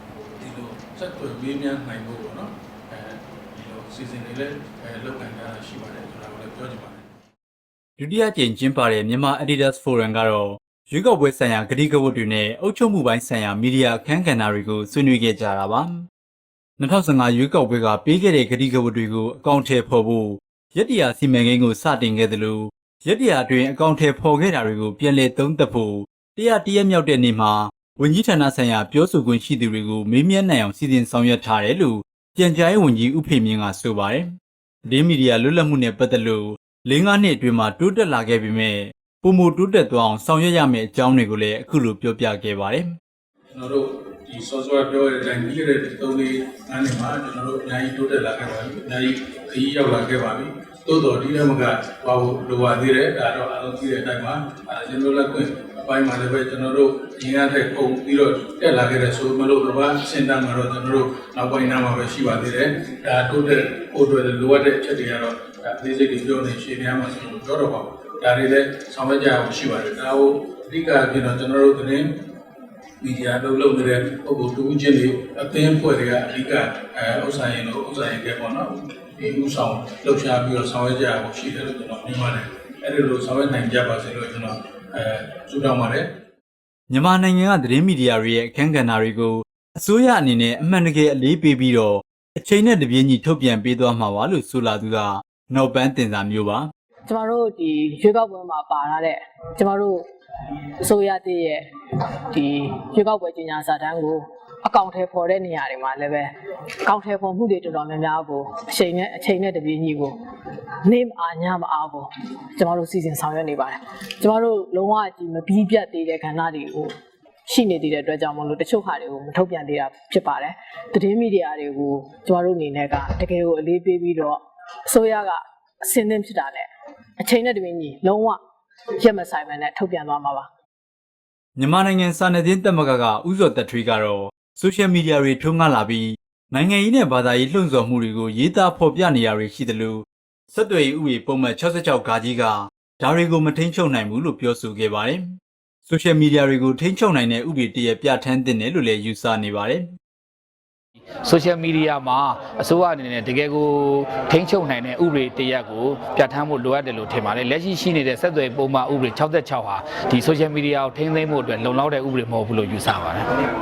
ဒီလိုစက်သွယ်မေးမြန်းနိုင်ဖို့ပေါ့နော်အဲဒီလိုစီစဉ်တွေလည်းအဲလုပ်နိုင်တာရှိပါတယ်ဆိုတာကိုလည်းပြောချင်ပါတယ်ဒုတိယကြိမ်ကျင်းပတဲ့မြန်မာ Adidas Forum ကတော့ရွေးကောက်ပွဲဆိုင်ရာကတိကဝတ်တွေနဲ့အုပ်ချုပ်မှုပိုင်းဆိုင်ရာမီဒီယာအခမ်းကဏ္ဍတွေကိုဆွေးနွေးခဲ့ကြတာပါ2015ရွေးကောက်ပွဲကပေးခဲ့တဲ့ကတိကဝတ်တွေကိုအကောင့်ထဲပေါ်ဖို့ရက်တရာစီမံကိန်းကိုစတင်ခဲ့သလို ရက်တရာအတွင်းအကောင့်ထဲပေါ်ခဲ့တာတွေကိုပြန်လည်သုံးသပ်ဖို့တရားတရက်မြောက်တဲ့နေ့မှာဝန်ကြီးဌာနဆိုင်ရာပြောဆိုခွင့်ရှိသူတွေကိုမေးမြန်းနိုင်အောင်စီစဉ်ဆောင်ရွက်ထားတယ်လို့ပြန်ကြားရေးဝန်ကြီးဦးဖေမြင့်ကဆိုပါတယ်။ဒီမီဒီယာလွတ်လပ်မှုနဲ့ပတ်သက်လို့၄၅နှစ်အတွင်းမှာတိုးတက်လာခဲ့ပေမဲ့ပုံမတိုးတက်သွားအောင်ဆောင်ရွက်ရမယ့်အကြောင်းတွေကိုလည်းအခုလိုပြောပြခဲ့ပါတယ်ကျွန်တော်တို့ ဒီစောစောပြောတဲ့အတိုင်းပြီးခဲ့တဲ့သုံးလေးအားနေမှာကျွန်တော်တို့အများကြီးတိုးတက်လာခဲ့ပါပြီအများကြီးခရီးရောက်လာခဲ့ပါပြီသို့တော်ဒီလည်းမကဘာလို့လိုပါသေးတယ်ဒါတော့အားလုံးသိတဲ့အတိုင်းမှာအဲကျွန်တော်လက်ကွင်းအပိုင်းမှာလည်းပဲကျွန်တော်တို့ရင်းရတဲ့ပုံပြီးတော့တက်လာခဲ့တဲ့ဆိုမလို့တော့စင်တန်းမှာတော့ကျွန်တော်တို့နောက်ပိုင်းနားမှာပဲရှိပါသေးတယ်ဒါတိုးတက်ဖို့အတွက်လိုအပ်တဲ့အချက်တွေကတော့ဒါအသေးစိတ်တွေပြောနေရှင်းပြမှာဆိုလို့ပြောတော့ပါဘူးဒါတွေလည်းဆောင်ရွက်ကြအောင်ရှိပါတယ်ဒါကိုအဓိကပြင်တော့ကျွန်တော်တို့သတင်း မီဒီယာလုပ်လုပ်နေတဲ့ပုံပုံတူးချင်းတွေအသင်းဖွဲ့တွေကအဓိကအဲဥစ္စာရင်လို့ဥစ္စာရင်ကပေါ့နော်ဒီဥဆောင်လှုပ်ရှားပြီးတော့ဆောင်ရွက်ကြရဖို့ရှိတယ်လို့ကျွန်တော်မြင်ပါတယ်အဲ့ဒီလိုဆောင်ရွက်နိုင်ကြပါစေလို့ကျွန်တော်အဲဆုတောင်းပါတယ်။မြန်မာနိုင်ငံကသတင်းမီဒီယာတွေရဲ့အခမ်းကဏ္ဍတွေကိုအစိုးရအနေနဲ့အမှန်တကယ်အလေးပေးပြီးတော့အချိန်နဲ့တပြေးညီထုတ်ပြန်ပေးသွားမှာပါလို့ဆိုလာသူကနော်ပန်းတင်စာမျိုးပါ ကျမတို့ဒီရွေးကောက်ပွဲမှာပါလာတဲ့ကျမတို့အစိုးရတည်းရဲ့ဒီရွေးကောက်ပွဲကြီးညာစာတမ်းကိုအကောင့်ထဲပေါ်တဲ့နေရာတွေမှာလည်းပဲအကောင့်ထဲပေါ်မှုတွေတော်တော်များများကိုအချိန်နဲ့အချိန်နဲ့တပြေးညီကိုနေမအားညမအားကိုကျမတို့စီစဉ်ဆောင်ရွက်နေပါတယ်ကျမတို့လုံးဝဒီမပြီးပြတ်သေးတဲ့ကဏ္ဍတွေကိုရှိနေသေးတဲ့အတွက်ကြောင့်မလို့တချို့ဟာတွေကိုမထုတ်ပြန်သေးတာဖြစ်ပါတယ်သတင်းမီဒီယာတွေကိုကျမတို့အနေနဲ့ကတကယ်ကိုအလေးပေးပြီးတော့အစိုးရက အစင်းသင်းဖြစ်တာနဲ့အချိန်နဲ့တပြင်းညီလုံးဝရက်မဆိုင်မနဲ့ထုတ်ပြန်သွားမှာပါ။မြန်မာနိုင်ငံစာနယ်ဇင်းတက်မကကဥဇော်တက်ထွေးကတော့ဆိုရှယ်မီဒီယာတွေထုံးကားလာပြီးနိုင်ငံရေးနဲ့ဘာသာရေးလှုံ့ဆော်မှုတွေကိုရေးသားဖော်ပြနေရတွေရှိတယ်လို့ဆက်သွယ်ရေးဥပဒေပုံမှန်66ဂါကြီးကဒါတွေကိုမထိန်ချုပ်နိုင်ဘူးလို့ပြောဆိုခဲ့ပါတယ်။ဆိုရှယ်မီဒီယာတွေကိုထိန်ချုပ်နိုင်တဲ့ဥပဒေတရက်ပြဋ္ဌာန်းတင်တယ်လို့လည်းယူဆနေပါတယ်။ social media မှာအစိုးရအနေနဲ့တကယ်ကိုထိန်းချုပ်နိုင်တဲ့ဥပဒေတရက်ကိုပြဋ္ဌာန်းဖို့လိုအပ်တယ်လို့ထင်ပါတယ်လက်ရှိရှိနေတဲ့ဆက်သွယ်ပုံမှန်ဥပဒေ66ဟာဒီ social media ကိုထိန်းသိမ်းဖို့အတွက်လုံလောက်တဲ့ဥပဒေမဟုတ်ဘူးလို့ယူဆပါတယ်